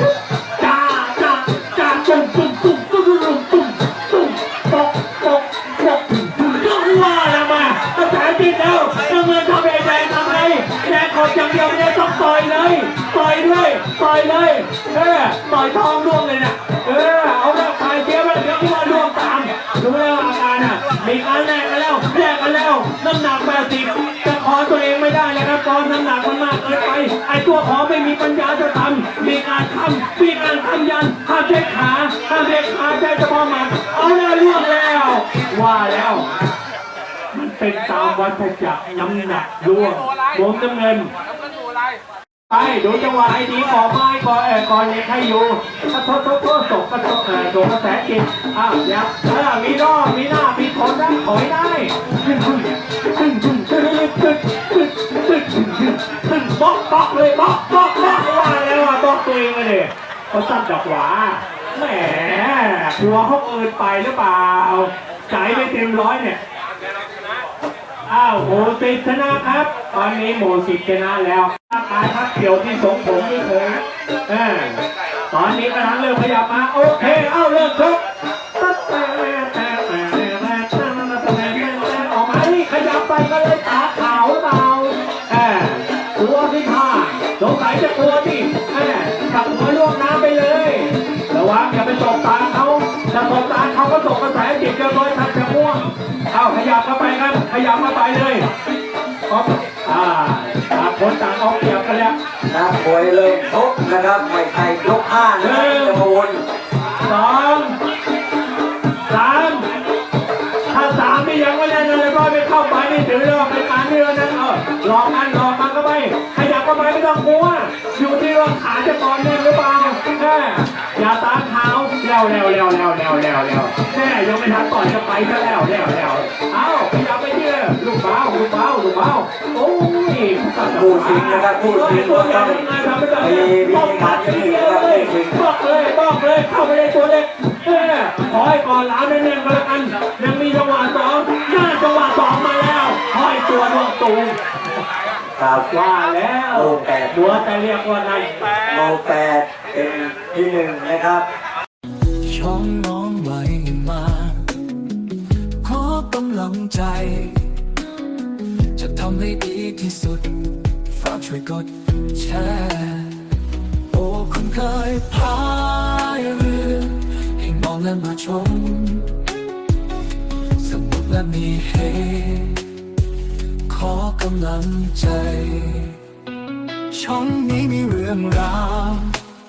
จ้าจ้าจ้าตุ้มตุ้มตุ้มตุ้มตุ้มตุ้มตุ้มตกตกตกตุ้มว่าแล้วมาตั้งแต่จิตแล้วตั้งเงินทำเองแดงทำไงแดงขออย่างเดียวไม่ได้ต้องต่อยเลยต่อยด้วยต่อยเลยเออต่อยทองร่วงเลยนะเออ มีการแลกกันแล้วแลกกันแล้ว น้ำหนักแปดสิบจะขอตัวเองไม่ได้เลยครับตอนน้ำหนักมันมากเกินไป ไอ้ตัวขอไม่มีปัญญาจะทำมีการทำมีการทำยันห้ามใช้ขาห้ามใช้ขาใช้เฉพาะมัดเอาแล้วร่วงแล้ว ว่าแล้ว มันเป็นตามวัฏจักรน้ำหนักร่วงรวมน้ำเงิน ไปดูจังหวะให้ดีก่อไม้ก่อเออก่อเหล็กให้อยู่กระทบทบทบศกกระทบเออโดนกระแสจิตอ้าวยับเออมีรอบมีหน้ามีทนได้ถอยได้ขึ้นขึ้นขึ้นขึ้นขึ้นขึ้นขึ้นขึ้นขึ้นขึ้นขึ้นบล็อกบล็อกเลยบล็อกบล็อกบล็อกว่าแล้วว่าบล็อกตัวเองเลยเขาตั้งดอกหวาแหมกลัวเขาเกินไปหรือเปล่าใจไม่เต็มร้อยเนี่ย อ้าวโหสิบชนะครับ ตอนนี้โมสิบชนะแล้วร่างกายพักเกียวที่สงผมไม่เคยเออตอนนี้กำลังเริ่มขยับมา โอเค เอ้าเริ่มชกตั้งแต่แต่แต่แต่แต่แต่ออกมานี่ขยับไปก็เลยตาขาวเบาเออกลัวที่ท่าสงสัยจะกลัวที่เออขับหัวล่วงน้ำไปเลย ระวังอย่าไปตกตาเขาถ้าตกตาเขาก็ตกกระแสจิตเกินร้อยทันจะม่วง เอาขยับเข้าไปครับ ขยับเข้าไปเลยออกอ่าต่างคนต่างออกเปรียบกันแล้วนักมวยเริ่มชกนะครับไม่ใช่ยกห้านะครับจะมาวนสองสามถ้าสามนี่ยังไม่ได้เลยก็ไม่เข้าไปนี่ถือว่าเป็นการเรือนั้นเออหลอกมันหลอกมันเข้าไปขยับเข้าไปไม่ต้องกลัวอยู่ที่ว่าขาจะก่อนแน่หรือเปล่า แล้วแล้วแล้วแล้วแล้วแล้วแล้วแม่ยังไม่ทันต่อยจะไปซะแล้วแล้วแล้วเอ้าขยับไปที่ลูกเบ้าลูกเบ้าลูกเบ้าโอ้ยพูดจริงนะครับพูดจริงตัวว่าใหญ่ต้องไงทำไม่ได้มีวิธีการจะพูดนะครับพูดจริงบอกเลยบอกเลยเข้าไปในตัวเล็กเออขอให้ก่อนล้าวแน่นๆก็แล้วกันยังมีจังหวะสองหน้าจังหวะสองมาแล้วขอให้ตัวดวงตูมครับว่าแล้วโลแปดบัวแต่เรียกว่านั้นโลแปดเป็นที่หนึ่งนะครับ ช่องน้องไหลมา ขอกำลังใจ จะทำให้ดีที่สุด ฝากช่วยกดแชร์โอ้คุณเคยพายเรือให้มองและมาชมสนุกและมีเฮขอกำลังใจ ช่องนี้มีเรื่องราว